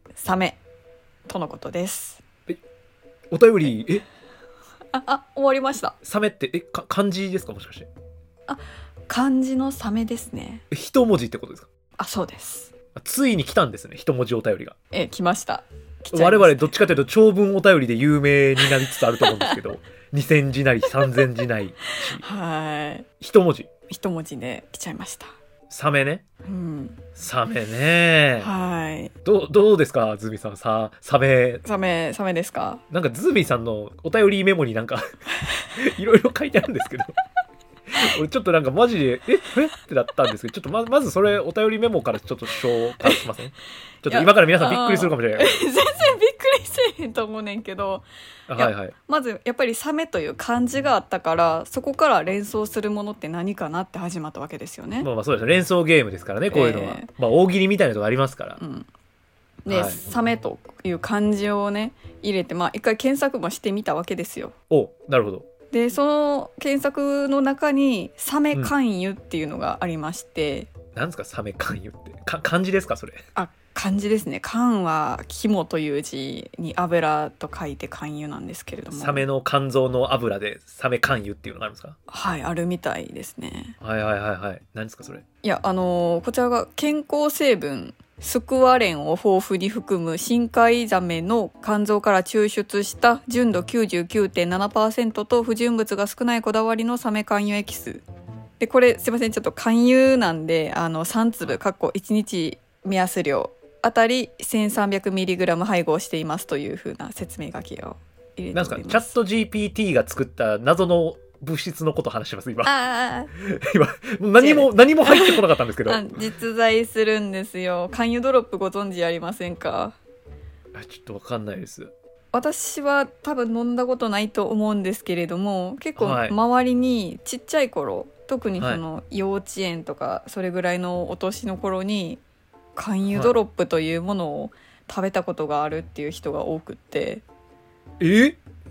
サメとのことですお便りえああ終わりましたサメってえか漢字ですかもしかして漢字のサメですねえ一文字ってことですかあそうですあついに来たんですね一文字お便りが、え来ました来ちゃいました我々どっちかというと長文お便りで有名になりつつあると思うんで すけど2000字なり3000字なりはい一文字一文字で来ちゃいましたサメねうんサメねはいどうどうですかズミさんさサメサメサメですかなんかズミさんのお便りメモになん かいろいろ書いてあるんですけど俺ちょっとなんかマジでええってなったんですけどちょっとままずそれお便りメモからちょっと紹介しませんちょっいとや今から皆さんびっくりするかもしれな い全然びっくりせえへんと思うねんけどあいやはいはいまずやっぱりサメという漢字があったからそこから連想するものって何かなって始まったわけですよね、まあまあそうですね連想ゲームですからねこういうのは、ええまあ大喜利みたいなとこありますから、うん、で、はいサメという漢字をね入れてまあ一回検索もしてみたわけですよおなるほどでその検索の中にサメ勧誘っていうのがありまして、なんですかサメ勧誘ってか漢字ですかそれあ漢字ですね肝は肝という字に油と書いて肝油なんですけれどもサメの肝臓の油でサメ勧誘っていうのがあるんですかはいあるみたいですねはいはいはいはい何ですかそれいやあのーこちらが健康成分スクワレンを豊富に含む深海ザメの肝臓から抽出した純度99.7%と不純物が少ないこだわりのサメ肝油エキスでこれすいませんちょっと肝油なんであの3粒かっこ1日目安量あたり 1300mg 配合していますというふうな説明書きを入れなんてすおかりチますャット GPT が作った謎の物質のこと話してます今あーあー今何も何も入ってこなかったんですけどあーあ実在するんですよ肝油ドロップご存知ありませんかあちょっとわかんないです私は多分飲んだことないと思うんですけれども結構はい周りにちっちゃい頃、特にその幼稚園とかそれぐらいのお年の頃に勧誘ドロップというものを食べたことがあるっていう人が多くって、え